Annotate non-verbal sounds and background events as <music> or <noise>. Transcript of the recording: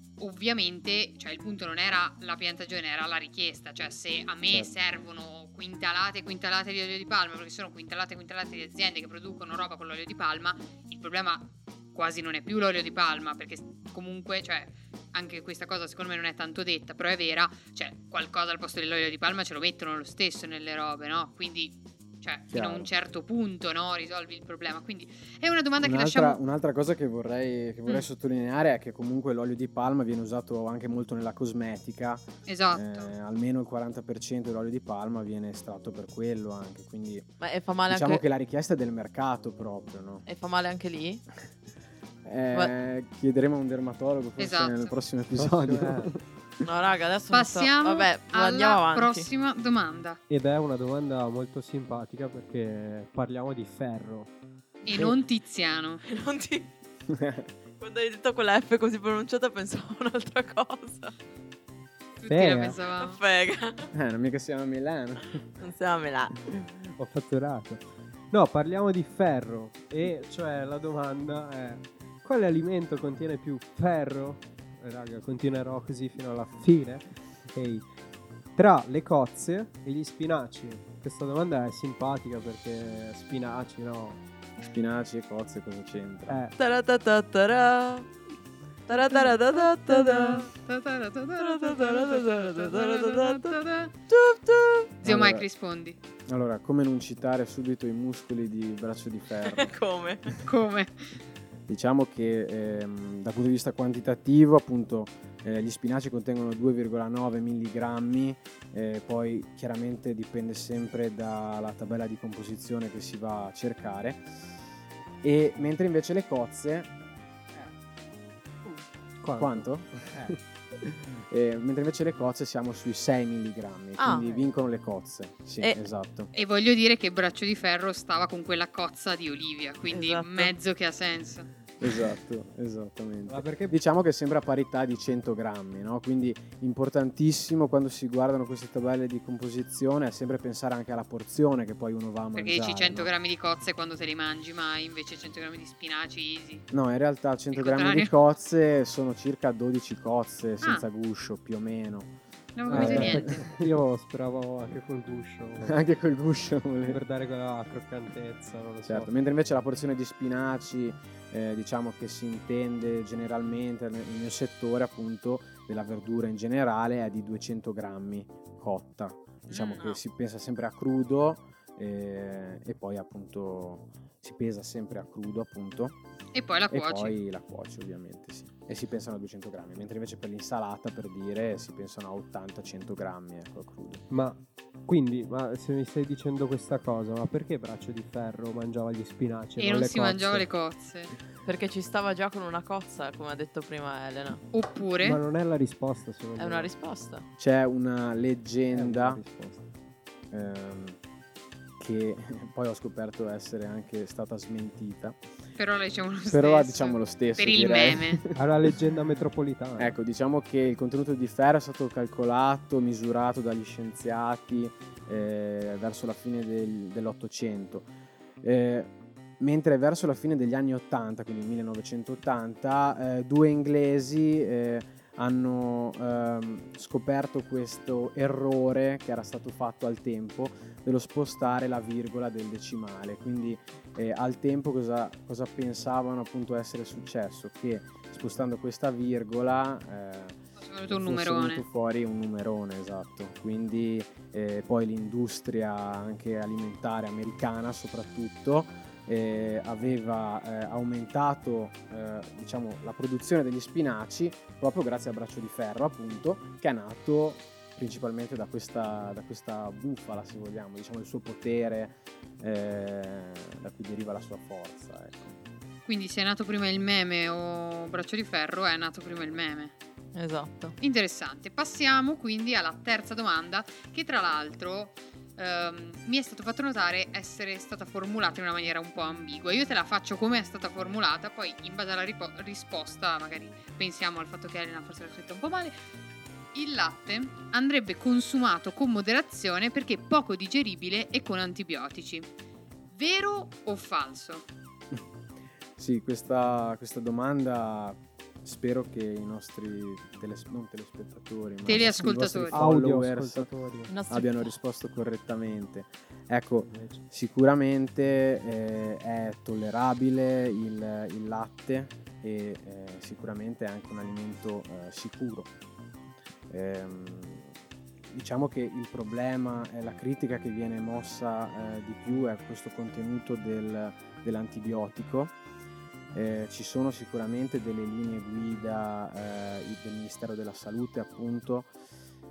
ovviamente, cioè il punto non era la piantagione, era la richiesta, cioè se a me Certo. servono quintalate e quintalate di olio di palma, perché sono quintalate e quintalate di aziende che producono roba con l'olio di palma, il problema quasi non è più l'olio di palma, perché comunque, cioè, anche questa cosa secondo me non è tanto detta, però è vera, cioè qualcosa al posto dell'olio di palma ce lo mettono lo stesso nelle robe, no? Quindi, cioè, fino a un certo punto, no? Risolvi il problema. Quindi è una domanda che Un'altra, lasciamo... un'altra cosa che vorrei, che vorrei Mm. sottolineare è che comunque l'olio di palma viene usato anche molto nella cosmetica, Esatto. eh, almeno il 40% dell'olio di palma viene estratto per quello anche, quindi Ma e fa male diciamo anche... che la richiesta è del mercato proprio, no? E fa male anche lì? <laughs> Eh, chiederemo a un dermatologo forse Esatto. nel prossimo episodio. Eh. No, raga, adesso non so- Passiamo Vabbè, andiamo alla avanti. prossima domanda. Ed è una domanda molto simpatica perché parliamo di ferro. E non Tiziano. <laughs> Non ti... Quando hai detto quella F così pronunciata pensavo a un'altra cosa. Tutti Fega. la pensavamo. Fega. eh, non mica siamo a Milano. Non siamo là. Ho fatturato. No, parliamo di ferro. E cioè la domanda è: quale alimento contiene più ferro? Raga, continuerò così fino alla fine. Ehi. Tra le cozze e gli spinaci. Questa domanda è simpatica perché spinaci, no? Spinaci e cozze cosa c'entra? Eh, Taratatara. Zio. Mike rispondi. Allora, come non citare subito i muscoli di braccio di ferro? Come? Come? Diciamo che ehm, dal punto di vista quantitativo, appunto, eh, gli spinaci contengono 2,9 mg, eh, poi chiaramente dipende sempre dalla tabella di composizione che si va a cercare. E mentre invece le cozze, quanto? Eh, <laughs> Eh, mentre invece le cozze siamo sui 6 mg, Ah. quindi vincono le cozze. Sì, E- esatto. E voglio dire che Braccio di Ferro stava con quella cozza di Olivia, quindi Esatto. mezzo che ha senso. Esatto, esattamente. Ma perché Diciamo che sembra a parità di 100 grammi, no? quindi importantissimo quando si guardano queste tabelle di composizione è sempre pensare anche alla porzione che poi uno va a mangiare. Perché dici 100 no? grammi di cozze quando te li mangi mai, invece 100 grammi di spinaci easy. No, in realtà 100 Il grammi di cozze sono circa 12 cozze senza Ah. guscio più o meno. Non ho capito Eh, niente. <laughs> Io speravo anche col guscio. <laughs> Anche col guscio. per dare quella croccantezza, non lo Certo, so. mentre invece la porzione di spinaci, eh, diciamo che si intende generalmente nel mio settore, appunto, della verdura in generale, è di 200 grammi cotta. Diciamo Mm, che no. si pensa sempre a crudo eh, e poi appunto si pesa sempre a crudo, appunto, E poi la e cuoci. poi la cuoci ovviamente, sì. E si pensano a 200 grammi, mentre invece per l'insalata, per dire, si pensano a 80-100 grammi, ecco, crudo. Ma quindi, ma se mi stai dicendo questa cosa, ma perché Braccio di Ferro mangiava gli spinaci E non le si cozze? mangiava le cozze. Perché ci stava già con una cozza, come ha detto prima Elena. Oppure... Ma non è la risposta, secondo È me. una risposta. C'è una È una leggenda risposta. ehm, che poi ho scoperto essere anche stata smentita. Però la diciamo lo stesso. Però diciamo lo stesso. Per il direi. meme. <laughs> Una leggenda metropolitana. ecco, diciamo che il contenuto di ferro è stato calcolato, misurato dagli scienziati eh, verso la fine del- dell'Ottocento. Eh, mentre verso la fine degli anni 80, quindi 1980, eh, due inglesi eh, hanno ehm, scoperto questo errore che era stato fatto al tempo dello spostare la virgola del decimale. Quindi eh, al tempo cosa, cosa pensavano appunto essere successo? Che spostando questa virgola eh, È venuto un numerone. venuto fuori un numerone, esatto. Quindi eh, poi l'industria anche alimentare americana soprattutto eh, aveva eh, aumentato eh, diciamo, la produzione degli spinaci proprio grazie al braccio di ferro appunto che è nato principalmente da questa, da questa bufala se vogliamo, diciamo il suo potere eh, da cui deriva la sua forza. Ecco. Quindi se è nato prima il meme o braccio di ferro, è nato prima il meme. Esatto. Interessante. Passiamo quindi alla terza domanda, che tra l'altro ehm, mi è stato fatto notare essere stata formulata in una maniera un po' ambigua. Io te la faccio come è stata formulata, poi in base alla ripo- risposta magari pensiamo al fatto che Elena forse l'ha scritta un po' male. Il latte andrebbe consumato con moderazione perché poco digeribile e con antibiotici. Vero o falso? Sì, questa, questa domanda spero che i nostri teles- non telespettatori, ma Teleascoltatori. ascoltatori. Abbiano risposto correttamente. Ecco, sicuramente eh, è tollerabile il, il latte e eh, sicuramente è anche un alimento eh, sicuro. Ehm, diciamo che il problema e la critica che viene mossa eh, di più è questo contenuto del- dell'antibiotico. Eh, ci sono sicuramente delle linee guida eh, del Ministero della Salute appunto